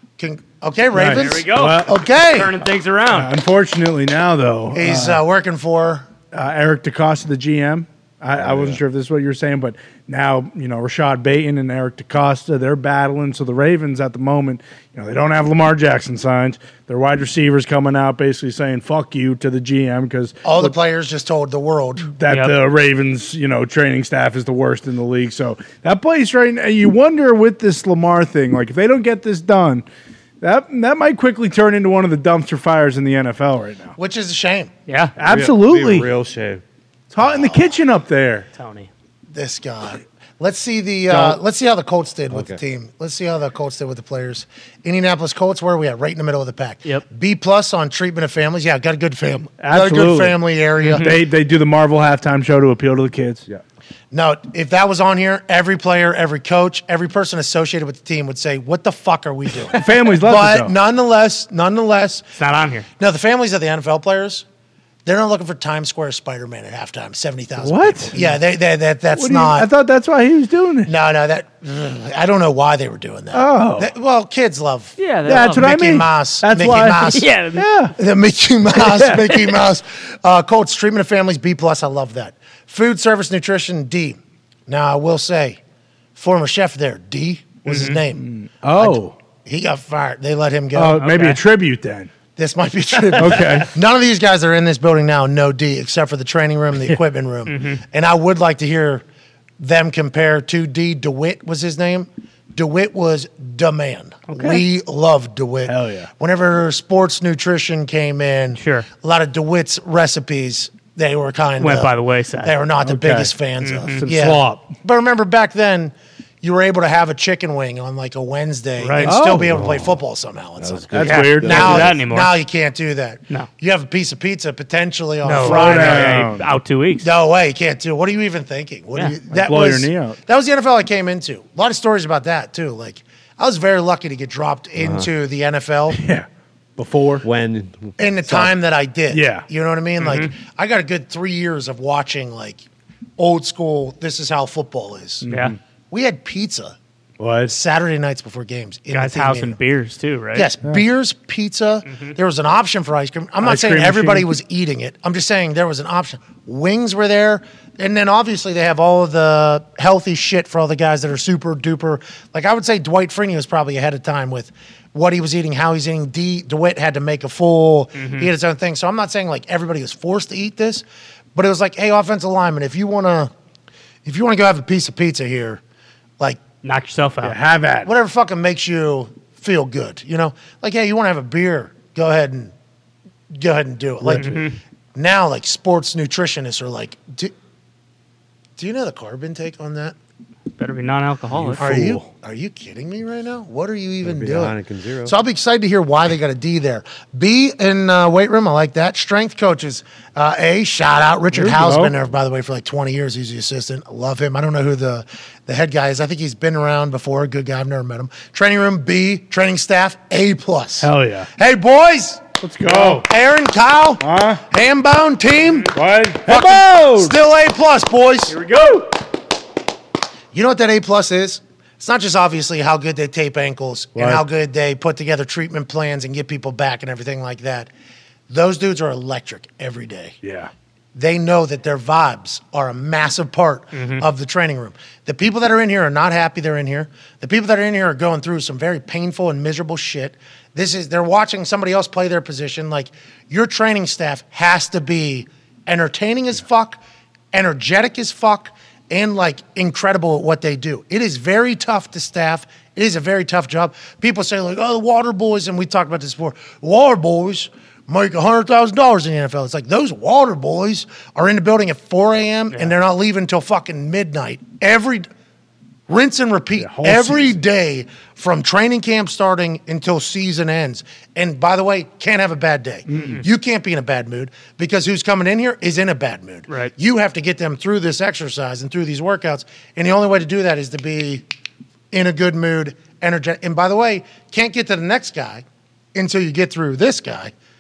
Can- okay, Ravens. There There we go. Well- Uh, Okay. Turning things around. Unfortunately, now though, He's uh, working for uh, Eric DaCosta, the GM, I, I wasn't sure if this is what you were saying, but now you know Rashad Bateman and Eric DaCosta, they're battling. So the Ravens at the moment, you know, they don't have Lamar Jackson signed. Their wide receivers coming out basically saying "fuck you" to the GM because All the players just told the world. that Yep. the Ravens, you know, training staff is the worst in the league. So that place right now, you wonder with this Lamar thing, like if they don't get this done, that that might quickly turn into one of the dumpster fires in the NFL right now. Which is a shame. Yeah, Absolutely, Be real shame. it's hot in the kitchen up there. Tony. This guy. Let's see the uh, let's see how the Colts did with the Okay. team. Let's see how the Colts did with the players. Indianapolis Colts, where are we at? Right in the middle of the pack. Yep. B plus on treatment of families. Yeah, got a good family. Got a Absolutely. good family area. They they do the Marvel halftime show to appeal to the kids. Yeah. No, if that was on here, every player, every coach, every person associated with the team would say, "What the fuck are we doing?" Families love it, but though. nonetheless, nonetheless, It's not on here. no, the families of the NFL players, they're not looking for Times Square Spider Man at halftime. Seventy thousand. What? Yeah, they, they, that that's What do you- not. I thought that's why he was doing it. no, no, that ugh, I don't know why they were doing that. Oh. That- well, kids love. Yeah, they That's love what I it. Mickey mean. Mouse. That's Mickey why. Mouse. Yeah, Yeah. The Mickey Mouse, Mickey Mouse. Uh, Colts, treatment of families, B plus. I love that. Food service nutrition, D. Now I will say, former chef there, D was Mm-hmm. his name. Oh. He got fired. They let him go. Uh, Maybe Okay. a tribute then. this might be true. Okay. None of these guys that are in this building now know D except for the training room, the equipment room. Mm-hmm. And I would like to hear them compare to D. DeWitt was his name. DeWitt was the man. We love DeWitt. Hell yeah. Whenever sports nutrition came in, Sure. a lot of DeWitt's recipes, they were kind of Went by the wayside. Mm-hmm. They were not the Okay. biggest fans of. Some slop. But remember back then, you were able to have a chicken wing on like a Wednesday Right. and still be Oh. able to play football somehow. on Sunday. That's Yeah. weird. Now- Now, do that anymore. now you can't do that. No. You have a piece of pizza potentially on No, Friday. down. yeah, out two weeks. Oh, No way, you can't do. it. What are you even thinking? What Yeah, are you, like that blow your was knee out. that was the NFL I came into. A lot of stories about that too. Like I was very lucky to get dropped Uh-huh. into the NFL yeah. Before. When in the time that I did. Yeah. you know what I mean. Like Mm-hmm. I got a good three years of watching like old school. This is how football is. Yeah, we had pizza Was. Saturday nights before games. In guys, the team house meeting and beers too, right? Yes, beers, pizza. There was an option for ice cream. I'm not Ice saying cream everybody machine. was eating it. I'm just saying there was an option. Wings were there, and then obviously they have all of the healthy shit for all the guys that are super duper. Like I would say, Dwight Freeney was probably ahead of time with what he was eating, how he's eating. D. Dewitt had to make a full. He had his own thing. So I'm not saying like everybody was forced to eat this, but it was like, hey, offensive lineman, if you wanna, if you wanna go have a piece of pizza here, like Knock yourself out. Have at. it. whatever fucking makes you feel good. You know, like hey, you want to have a beer? Go ahead and go ahead and do it. Like now, like sports nutritionists are like, do, do you know the carb intake on that? Better be non-alcoholic. Are you are you kidding me right now? What are you even Maybe a doing? Heineken Zero. So I'll be excited to hear why they got a D there. B in uh, weight room, I like that. Strength coaches, uh, A shout out Richard There you Howe's go. been there by the way for like twenty years. He's the assistant. I love him. I don't know who the the head guy is. I think he's been around before. Good guy. I've never met him. Training room B. Training staff A plus. Hell yeah. Hey boys, Let's go. Aaron, Kyle, Huh? Hambound team, What? still A plus boys. Here we go. You know what that A plus is? It's not just obviously how good they tape ankles and Right. how good they put together treatment plans and get people back and everything like that. Those dudes are electric every day. Yeah. They know that their vibes are a massive part of the training room. The people that are in here are not happy they're in here. The people that are in here are going through some very painful and miserable shit. This is they're watching somebody else play their position. Like your training staff has to be entertaining as fuck, energetic as fuck, and like incredible at what they do. It is very tough to staff. It is a very tough job. People say like, "Oh, the water boys," and we talked about this before. Water boys make hundred thousand dollars in the NFL. It's like those water boys are in the building at four a.m. and they're not leaving until fucking midnight every. Rinse and repeat every whole day from training camp starting until season ends. And by the way, can't have a bad day. You can't be in a bad mood because who's coming in here is in a bad mood. Right. You have to get them through this exercise and through these workouts. And the only way to do that is to be in a good mood, energetic. And by the way, can't get to the next guy until you get through this guy.